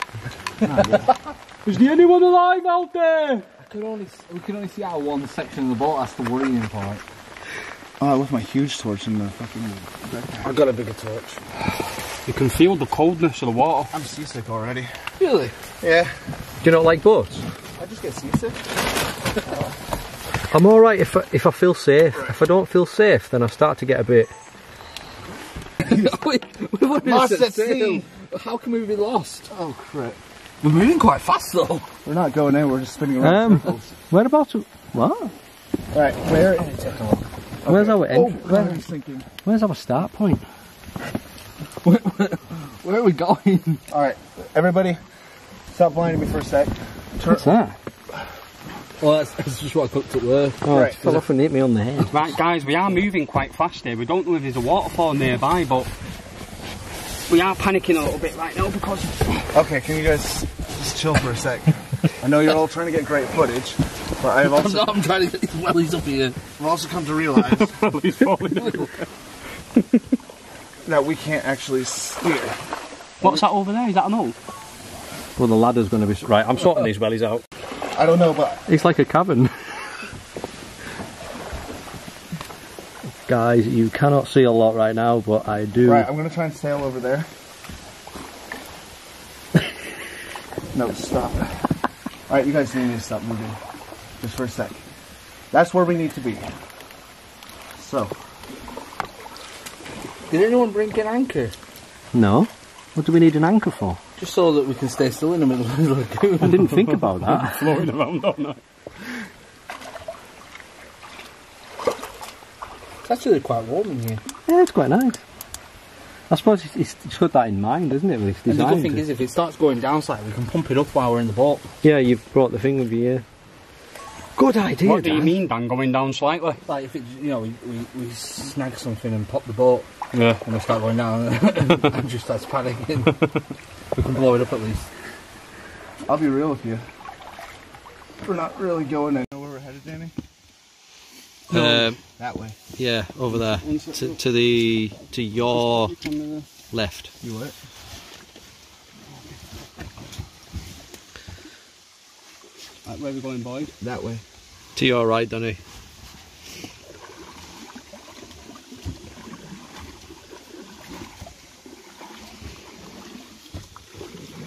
Is there anyone alive out there? Could only, we can only see out one section of the boat. That's the worrying part. Oh, left my huge torch in the fucking. I've got a bigger torch. You can feel the coldness of the water. I'm seasick already. Really? Yeah. Do you not like boats? I just get seasick. I'm all right if I, if I feel safe. If I don't feel safe, then I start to get a bit. We've only Lost at sea. How can we be lost? Oh crap. We're moving quite fast though. We're not going in. We're just spinning around. Um, whereabouts? What? Right. Where? Where's our Oh, end? where is sinking? Where's our start point? Where are we going? All right. Everybody, stop blinding me for a sec. What's that? Well, that's, that's just what I cooked at work. Oh, Right. it fell off and hit me on the head. Right, guys, we are moving quite fast here. We don't know if there's a waterfall nearby, but we are panicking a little bit right now because Okay. Can you guys just chill for a sec? I know you're all trying to get great footage, but I've I'm, also I'm trying to get these wellies up here. I've also come to realize he's falling over. that we can't actually steer. What's that over there? Is that an old? Well, the ladder's going to be right. I'm sorting these wellies out. I don't know, but It's like a cavern. Guys, you cannot see a lot right now, but I do. right. I'm gonna try and sail over there. no, stop. All right, you guys need to stop moving just for a sec. That's where we need to be. So, Did anyone bring an anchor? No. What do we need an anchor for? Just so that we can stay still in the middle of the lagoon. I didn't think about that. Floating around on that. It's actually quite warm in here. Yeah, it's quite nice. I suppose it's, it's, it's got that in mind, isn't it? When it's And the good thing is, if it starts going down slightly, we can pump it up while we're in the boat. yeah, you've brought the thing with you. Yeah. Good idea. What do you mean, Dan? Going down slightly? Like if it, you know, we, we, we snag something and pop the boat Yeah. and we start going down, and just starts panicking. we can blow it up at least. I'll be real with you. We're not really going in. Know where we're headed, Danny? Um, That way. yeah, over there to, to the to your left. You what? Right, where are we going, Boyd? That way. To your right, Danny.